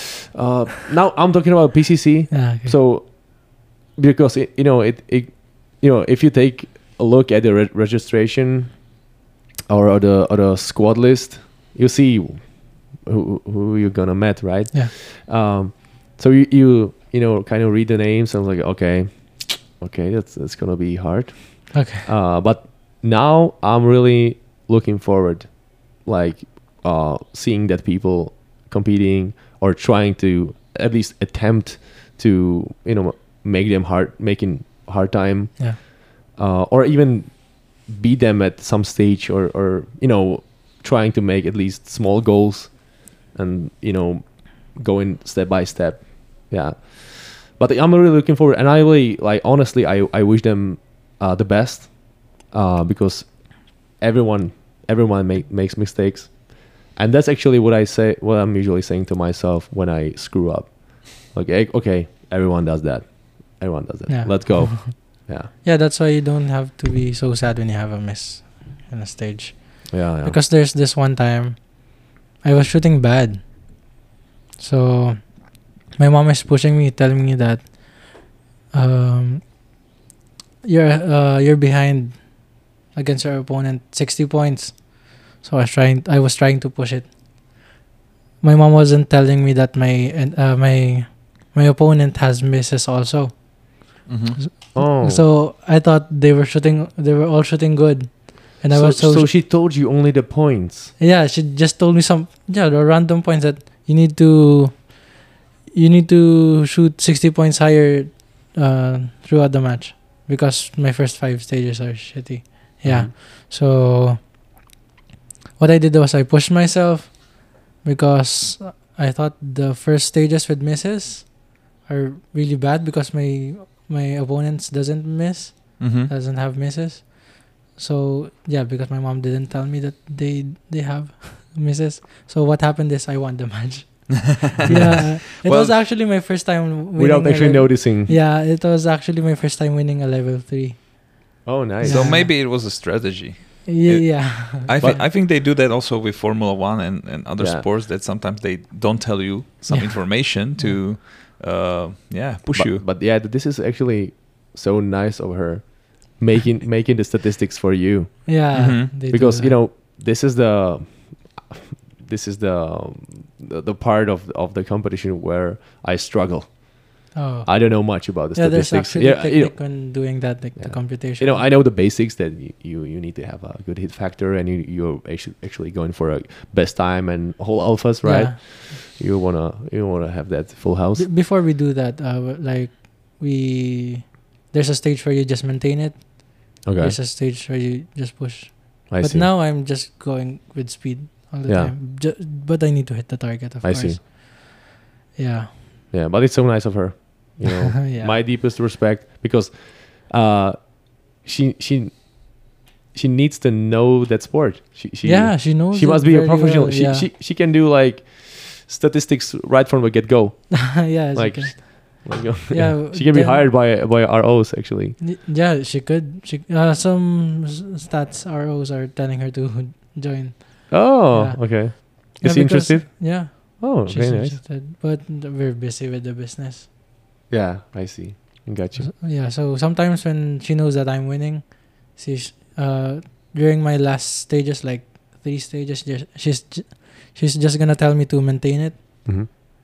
uh now I'm talking about PCC. Yeah. Okay. So because it, you know it, it you know if you take a look at the re- registration or, or the or the squad list, you see who who you're gonna met, right? Yeah. Um, so you you you know kind of read the names and like okay, okay that's that's gonna be hard. okay. Uh, but now I'm really looking forward, like uh, seeing that people competing or trying to at least attempt to you know make them hard, making hard time, Yeah. uh, or even beat them at some stage, or or you know trying to make at least small goals, and you know going step by step, yeah. But I'm really looking forward, and I really like honestly, I I wish them uh, the best uh, because everyone everyone make, makes mistakes and that's actually what i say what i'm usually saying to myself when i screw up like eh, okay everyone does that Everyone does it. Yeah. Let's go. yeah. Yeah, that's why you don't have to be so sad when you have a miss on a stage. Yeah. yeah. Because there's this one time I was shooting bad. So my mom is pushing me, telling me that um, you're uh, you're behind against your opponent 60 points. So I was trying I was trying to push it. My mom wasn't telling me that my and uh, my my opponent has misses also. Mhm. oh. So I thought they were shooting. They were all shooting good, and I so, was so, so she told you only the points. yeah. She just told me some yeah the random points that you need to you need to shoot sixty points higher uh, throughout the match because my first five stages are shitty. Yeah. So what I did was I pushed myself because I thought the first stages with misses are really bad because my my opponents doesn't miss Mhm. doesn't have misses. So yeah, because my mom didn't tell me that they they have misses. So what happened is I won the match. yeah, it Well- was actually my first time winning Without a actually level- noticing. Yeah, it was actually my first time winning a level three. Oh, nice. So Yeah. maybe it was a strategy. Yeah, It- yeah. I think Yeah. I think they do that also with Formula One and, and other Yeah. sports that sometimes they don't tell you some Yeah. information to, uh, yeah, push but, you. But yeah, th- this is actually so nice of her, making making the statistics for you Mhm. yeah. they do Mm-hmm. because you that. know this is the this is the, the the part of of the competition where I struggle. Oh. I don't know much about the yeah, there's statistics. actually Yeah, you know, technique on doing that, like the Yeah. computation. you know, I know the basics that you, you, you need to have a good hit factor and you, you're actu- actually going for a best time and whole alphas, right? Yeah. You wanna you wanna have that full house. B- before we do that, uh, w- like we there's a stage where you just maintain it. Okay, There's a stage where you just push. I but see. now I'm just going with speed all the Yeah. time. Ju- but I need to hit the target, of I see. course. Yeah. Yeah, but it's so nice of her. You know, yeah. my deepest respect because uh, she she she needs to know that sport. She she yeah, she she knows. it must be a very professional. well, she, yeah. she she can do like statistics right from the get go. yeah, she like, could. Like, you know, Yeah, she can be then- hired by by ROs actually. Y- Yeah, she could. She uh, some s- stats ROs are telling her to join. Oh, Yeah. okay. Yeah, Is she because- interested? Yeah, Oh, she's very nice. interested, but we're busy with the business. Yeah, I see. Got you. So- Yeah, so sometimes when she knows that I'm winning, she's uh during my last stages, like three stages, just, she's j- she's just gonna tell me to maintain it. Mhm.